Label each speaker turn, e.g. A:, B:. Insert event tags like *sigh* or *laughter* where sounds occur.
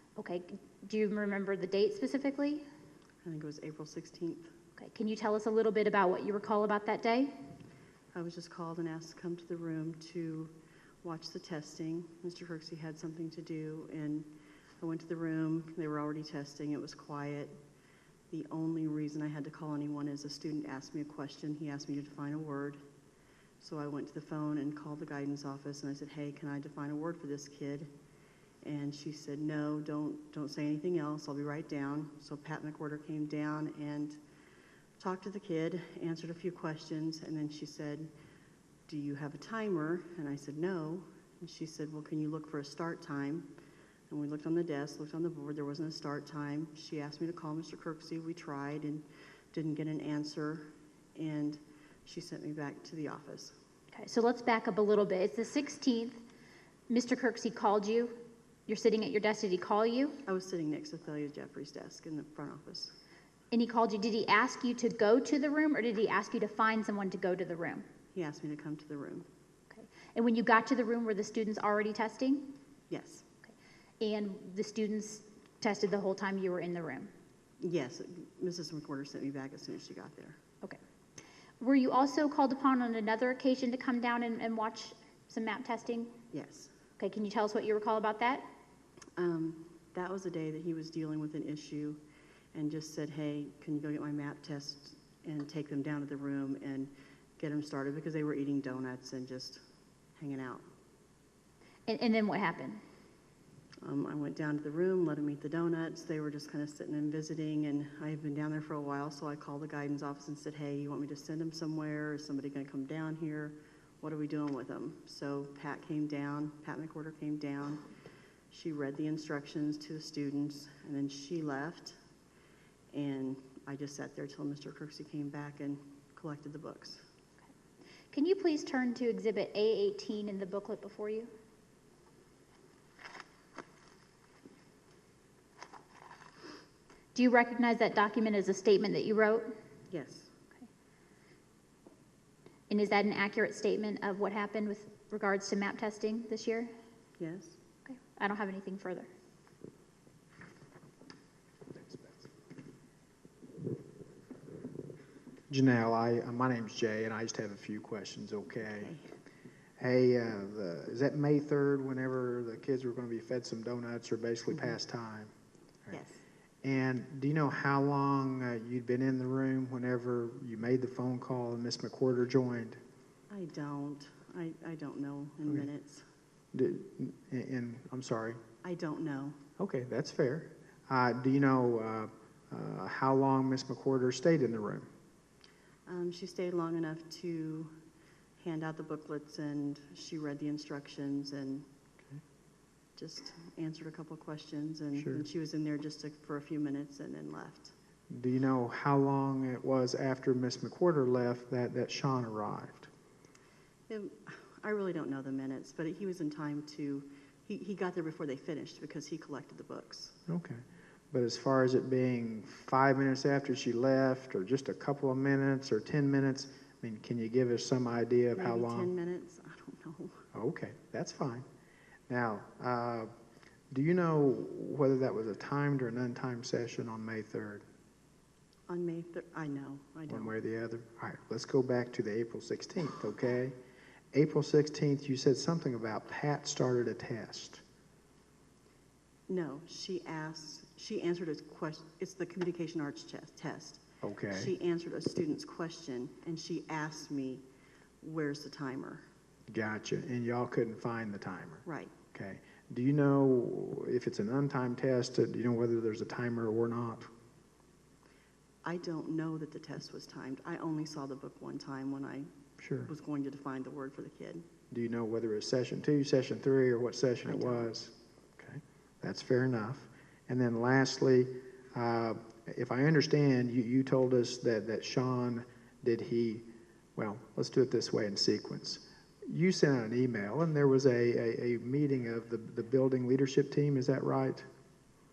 A: Okay, do you remember the date specifically?
B: I think it was April 16th.
A: Okay, can you tell us a little bit about what you recall about that day?
B: I was just called and asked to come to the room to watch the testing. Mr. Herxey had something to do, and I went to the room. They were already testing. It was quiet. The only reason I had to call anyone is a student asked me a question. He asked me to define a word. So I went to the phone and called the guidance office, and I said, "Hey, can I define a word for this kid?" And she said, "No, don't don't say anything else. I'll be right down." So Pat McWhorter came down and talked to the kid, answered a few questions, and then she said, Do you have a timer? And I said, No. And she said, Well, can you look for a start time? And we looked on the desk, looked on the board, there wasn't a start time. She asked me to call Mr. Kirksey. We tried and didn't get an answer. And she sent me back to the office.
A: Okay, so let's back up a little bit. It's the 16th. Mr. Kirksey called you. You're sitting at your desk. Did he call you?
B: I was sitting next to Thalia Jeffrey's desk in the front office.
A: And he called you. Did he ask you to go to the room or did he ask you to find someone to go to the room?
B: He asked me to come to the room.
A: Okay. And when you got to the room, were the students already testing?
B: Yes.
A: Okay. And the students tested the whole time you were in the room?
B: Yes, Mrs. McWhorter sent me back as soon as she got there.
A: Okay. Were you also called upon on another occasion to come down and, and watch some map testing?
B: Yes.
A: Okay, can you tell us what you recall about that?
B: Um, that was a day that he was dealing with an issue and just said, hey, can you go get my map test and take them down to the room and get them started because they were eating donuts and just hanging out.
A: And, and then what happened?
B: Um, I went down to the room, let them eat the donuts. They were just kind of sitting and visiting, and I had been down there for a while, so I called the guidance office and said, "Hey, you want me to send them somewhere? Is somebody going to come down here? What are we doing with them?" So Pat came down. Pat McWhorter came down. She read the instructions to the students, and then she left. And I just sat there till Mr. Kirksey came back and collected the books.
A: Can you please turn to Exhibit A18 in the booklet before you? Do you recognize that document as a statement that you wrote?
B: Yes,
A: And is that an accurate statement of what happened with regards to map testing this year?
B: yes.
A: Okay, I don't have anything further.
C: Janelle, I, uh, my name's Jay, and I just have a few questions, okay? Hey, uh, the, is that May third, whenever the kids were gonna be fed some donuts or basically past time?
B: Yes.
C: And do you know how long uh, you'd been in the room whenever you made the phone call and Miss McWhorter joined?
B: I don't. I, I don't know in
C: Okay.
B: minutes.
C: Did, and, and, I'm sorry,
B: I don't know.
C: okay, that's fair. Uh, do you know, uh, uh, how long Miss McWhorter stayed in the room?
B: Um, she stayed long enough to hand out the booklets and she read the instructions and
C: Okay.
B: just answered a couple questions and,
C: Sure.
B: and she was in there just to, for a few minutes and then left.
C: Do you know how long it was after Miss McWhorter left that, that Sean arrived?
B: Um, I really don't know the minutes, but he was in time to, he, he got there before they finished because he collected the books.
C: Okay. But as far as it being five minutes after she left, or just a couple of minutes, or 10 minutes, I mean, can you give us some idea of how
B: Maybe
C: long?
B: 10 minutes? I don't *laughs* know.
C: Okay, that's fine. Now, uh, do you know whether that was a timed or an untimed session on May 3rd,
B: On May 3rd? I know. I
C: one
B: don't.
C: way or the other? All right, let's go back to the April 16th, okay? April 16th, you said something about Pat started a test.
B: No, she asked, she answered a question, it's the communication arts chest, test.
C: Okay.
B: She answered a student's question and she asked me, where's the timer?
C: Gotcha. And y'all couldn't find the timer.
B: Right.
C: Okay. Do you know if it's an untimed test? uh, Do you know whether there's a timer or not?
B: I don't know that the test was timed. I only saw the book one time when I
C: Sure.
B: was going to define the word for the kid.
C: Do you know whether it was session two, session three, or what session
B: I
C: it
B: don't.
C: was? Okay. That's fair enough. And then lastly, uh, if I understand, you, you told us that, that Sean, did he, well, let's do it this way in sequence. You sent out an email and there was a, a, a meeting of the, the building leadership team, is that right?